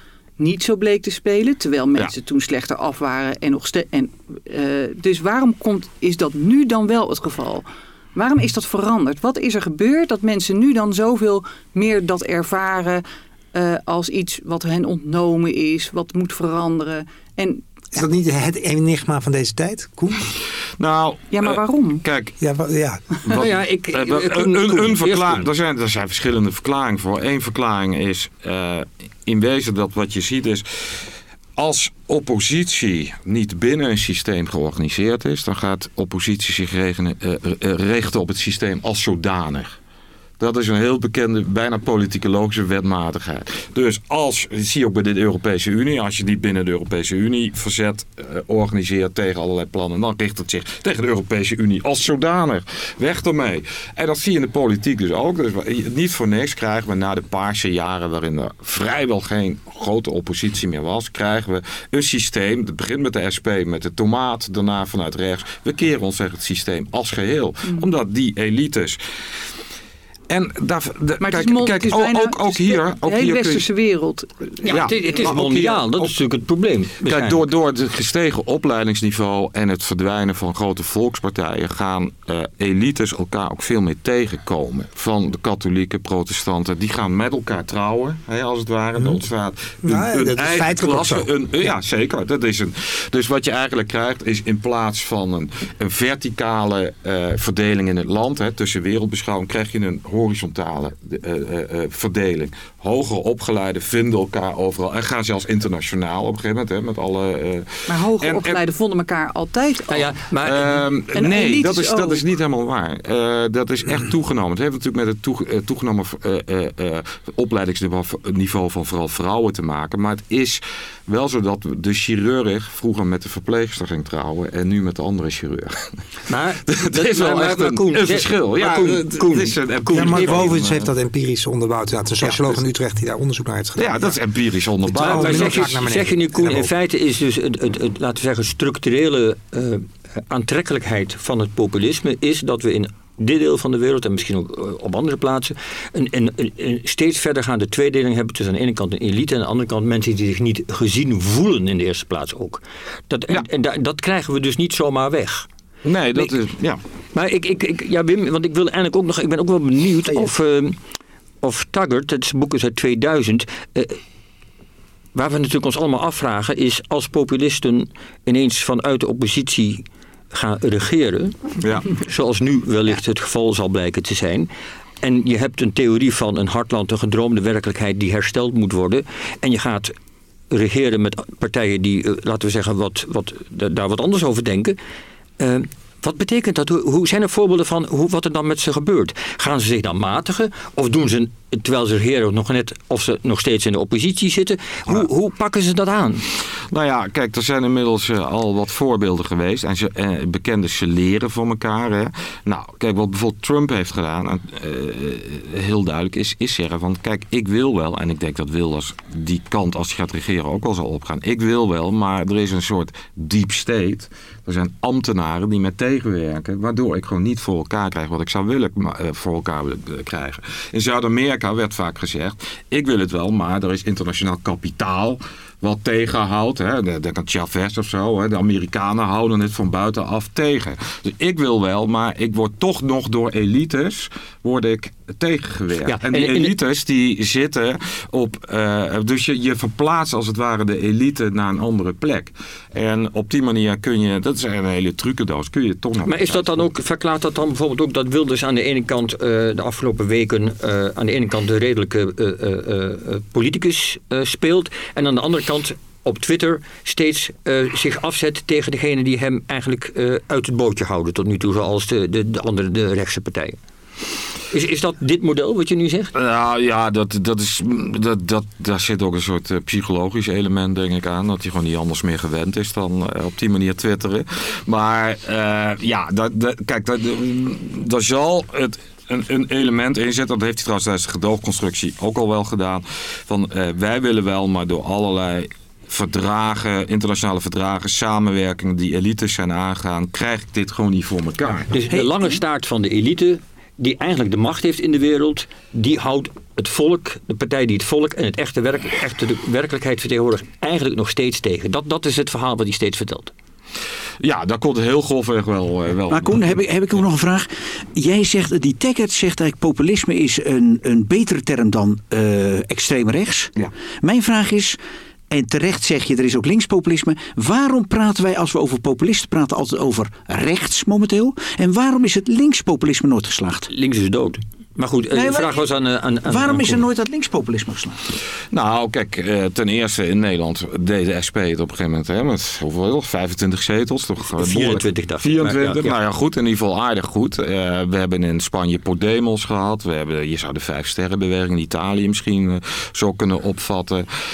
niet zo bleek te spelen, terwijl mensen toen slechter af waren en nog ste en eh, dus waarom komt is dat nu dan wel het geval? Waarom is dat veranderd? Wat is er gebeurd dat mensen nu dan zoveel meer dat ervaren eh, als iets wat hen ontnomen is, wat moet veranderen? En Is dat niet het enigma van deze tijd, Koen? Nou, ja, maar eh, waarom? kijk, Ja, wa- ja. Nou ik, een, verklaring. Er zijn, er zijn verschillende verklaringen voor. Eén verklaring is eh, in wezen dat wat je ziet is. Als oppositie niet binnen een systeem georganiseerd is, dan gaat oppositie zich regenen, richten op het systeem als zodanig. Dat is een heel bekende, bijna politicologische wetmatigheid. Dus als, dat zie je ook bij de Europese Unie, als je niet binnen de Europese Unie verzet eh, organiseert tegen allerlei plannen, dan richt het zich tegen de Europese Unie als zodanig. Weg ermee. En dat zie je in de politiek dus ook. Dus niet voor niks krijgen we na de paarse jaren, waarin er vrijwel geen grote oppositie meer was, krijgen we een systeem. Het begint met de SP, met de tomaat, daarna vanuit rechts. We keren ons tegen het systeem als geheel. Omdat die elites. En daar, de- Maar kijk, het is, mon- kijk het is ook, bijna ook, ook het is hier. de Ook hele hier kun je- westerse wereld. Ja, Ja, het, is- het is maar ook hier- mondiaal, dat ook- is natuurlijk het probleem. Kijk, door, door het gestegen opleidingsniveau en het verdwijnen van grote volkspartijen gaan eh, elites elkaar ook veel meer tegenkomen. Van de katholieken, protestanten, die gaan met elkaar trouwen, hè, als het ware. Ontstaat een, een dat is eigen klasse. Een, ja, zeker. Dat is een, dus wat je eigenlijk krijgt is in plaats van een, een verticale eh, verdeling in het land, hè, tussen wereldbeschouwing, krijg je een horizontale eh, eh, eh, verdeling. Hoger opgeleiden vinden elkaar overal en gaan zelfs internationaal op een gegeven moment, hè, met alle... eh, Maar hoger En- en- opgeleiden vonden elkaar altijd al. Nou ja, maar Ehm, En nee, dat is, dat is niet helemaal waar. Eh, dat is echt toegenomen. Het heeft natuurlijk met het toege- toegenomen eh, eh, eh, opleidingsniveau niveau van vooral vrouwen te maken. Maar het is wel zo dat de chirurg vroeger met de verpleegster ging trouwen en nu met de andere chirurg. maar, Dat is wel maar- echt maar een, Koen, een zeg- verschil. Ja, Koen, het- Koen, het is een Ja, Mark. Wovens heeft dat empirisch onderbouwd. Ja, het een socioloog dus- in Utrecht die daar onderzoek naar heeft gedaan. Ja, dat is empirisch onderbouwd. Maar, zeg, je, zeg je nu, Koen, En in feite is dus het, het, het, laten we zeggen, structurele eh, aantrekkelijkheid van het populisme is dat we in dit deel van de wereld en misschien ook eh, op andere plaatsen een, een, een, een steeds verdergaande tweedeling hebben tussen aan de ene kant een elite en aan de andere kant mensen die zich niet gezien voelen in de eerste plaats ook. Dat, en Ja. en da- dat krijgen we dus niet zomaar weg. Nee, dat is... Ja. Maar ik, ik, ik, ja, Wim, want ik wil eigenlijk ook nog, ik ben ook wel benieuwd of, eh, of Taggart, het boek is uit 2000, eh, waar we natuurlijk ons allemaal afvragen, is als populisten ineens vanuit de oppositie gaan regeren, Ja. zoals nu wellicht het geval zal blijken te zijn. En je hebt een theorie van een hartland, een gedroomde werkelijkheid die hersteld moet worden. En je gaat regeren met partijen die, eh, laten we zeggen, wat, wat, da- daar wat anders over denken. Eh, wat betekent dat? Hoe, hoe zijn er voorbeelden van hoe, wat er dan met ze gebeurt? Gaan ze zich dan matigen? Of doen ze terwijl ze regeren nog net of ze nog steeds in de oppositie zitten. Hoe, hoe pakken ze dat aan? Nou ja, kijk, er zijn inmiddels eh, al wat voorbeelden geweest. En ze, eh, bekende ze leren van elkaar. Hè. Nou, kijk, wat bijvoorbeeld Trump heeft gedaan, en, eh, heel duidelijk, is, is zeggen van... Kijk, ik wil wel, en ik denk dat Wilders die kant als hij gaat regeren ook wel zal opgaan. Ik wil wel, maar er is een soort deep state. Er zijn ambtenaren die mij tegenwerken, waardoor ik gewoon niet voor elkaar krijg wat ik zou willen voor elkaar willen krijgen. In Zuid-Amerika werd vaak gezegd, ik wil het wel, maar er is internationaal kapitaal wat tegenhoudt. Hè. Denk aan Chavez of zo. Hè. De Amerikanen houden het van buitenaf tegen. Dus ik wil wel, maar ik word toch nog door elites word ik tegengewerkt. Ja, en die elites die zitten op... Uh, dus je, je verplaatst als het ware de elite naar een andere plek. En op die manier kun je... Dat is een hele trucendoos. Kun je toch nog... Maar is dat dan ook... Verklaart dat dan bijvoorbeeld ook dat Wilders aan de ene kant... Uh, de afgelopen weken uh, aan de ene kant de redelijke politicus speelt... en aan de andere kant op Twitter steeds uh, zich afzet tegen degene die hem eigenlijk uh, uit het bootje houden tot nu toe, zoals de, de, de andere de rechtse partijen. Is, is dat dit model wat je nu zegt? Nou ja, dat, dat is, dat, dat, daar zit ook een soort uh, psychologisch element denk ik aan. Dat hij gewoon niet anders meer gewend is dan op die manier twitteren. Maar ja, dat, dat, kijk, dat, dat zal het een, een, element in zit. Dat heeft hij trouwens tijdens de gedoogconstructie ook al wel gedaan. Van wij willen wel, maar door allerlei verdragen, internationale verdragen, samenwerkingen die elites zijn aangegaan, krijg ik dit gewoon niet voor elkaar. Dus de lange staart van de elite die eigenlijk de macht heeft in de wereld, die houdt het volk, de partij die het volk en het echte, werk, echte de werkelijkheid vertegenwoordigt, eigenlijk nog steeds tegen. Dat, dat is het verhaal wat hij steeds vertelt. Ja, dat komt heel grofweg wel, eh, wel. Maar Koen, heb ik, heb ik ook nog een vraag. Jij zegt, die Taggart zegt eigenlijk populisme is een, een betere term dan uh, extreem rechts. Ja. Mijn vraag is, en terecht zeg je, er is ook linkspopulisme. Waarom praten wij als we over populisten praten altijd over rechts momenteel? En waarom is het linkspopulisme nooit geslaagd? Links is dood. Maar goed, eh, de vraag was aan, eh, aan, aan Waarom is er nooit dat linkspopulisme geslagen? Nou, kijk, eh, ten eerste in Nederland deed de SP het op een gegeven moment hè, met hoeveel? 25 zetels? Toch? 24 dacht 24, nou ja, goed. In ieder geval aardig goed. we hebben in Spanje Podemos gehad. We hebben, je zou de Vijf Sterrenbeweging in Italië misschien zo kunnen opvatten.